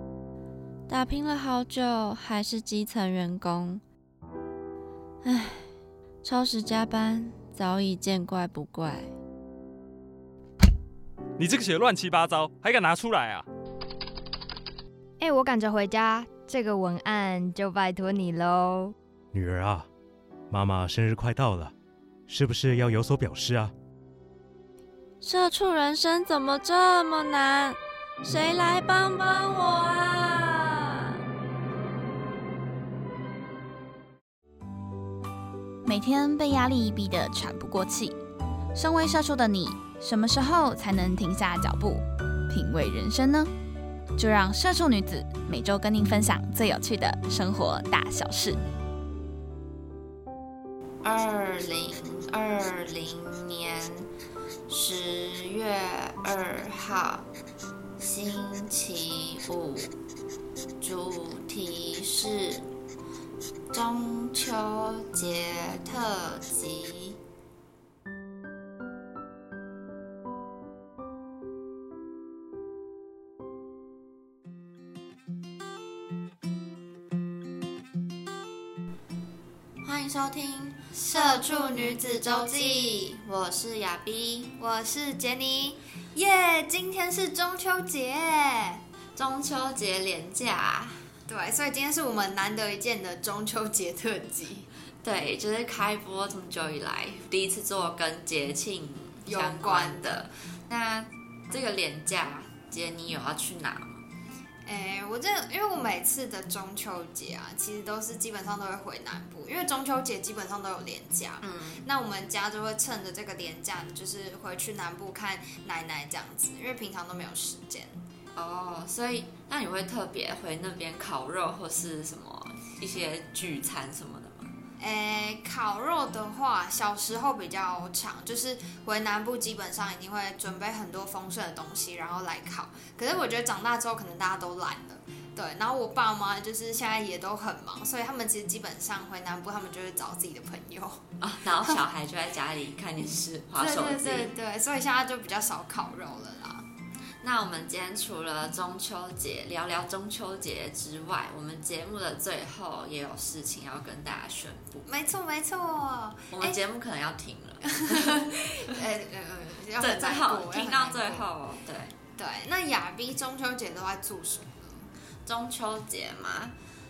打拼了好久，还是基层员工。唉，超时加班早已见怪不怪。你这个写乱七八糟，还敢拿出来啊？哎，我赶着回家，这个文案就拜托你喽。女儿啊，妈妈生日快到了，是不是要有所表示啊？社畜人生怎么这么难？谁来帮帮我啊！每天被压力逼得喘不过气，身为社畜的你，什么时候才能停下脚步，品味人生呢？就让社畜女子每周跟您分享最有趣的生活大小事。二零二零年。十月二号，星期五，主题是中秋节特辑。欢迎收听。社畜女子周记，我是亚碧，我是杰尼，耶！今天是中秋节，中秋节连假，对，所以今天是我们难得一见的中秋节特辑，对，就是开播这么久以来第一次做跟节庆相关的。那这个连假，杰尼有要去哪吗？哎，我这因为我每次的中秋节啊，其实都是基本上都会回南部，因为中秋节基本上都有年假。嗯，那我们家就会趁着这个年假，就是回去南部看奶奶这样子，因为平常都没有时间。哦，所以那你会特别回那边烤肉或是什么一些聚餐什么的吗？诶，烤肉的话，小时候比较长，就是回南部基本上一定会准备很多丰盛的东西，然后来烤。可是我觉得长大之后，可能大家都懒了，对。然后我爸妈就是现在也都很忙，所以他们其实基本上回南部，他们就会找自己的朋友 啊，然后小孩就在家里看电视、划手机，对对对，所以现在就比较少烤肉了啦。那我们今天除了中秋节聊聊中秋节之外，我们节目的最后也有事情要跟大家宣布。没错没错，我们节目可能要停了。哎呃，要最后听到最后，对对。那亚逼中秋节都在做什么？中秋节嘛。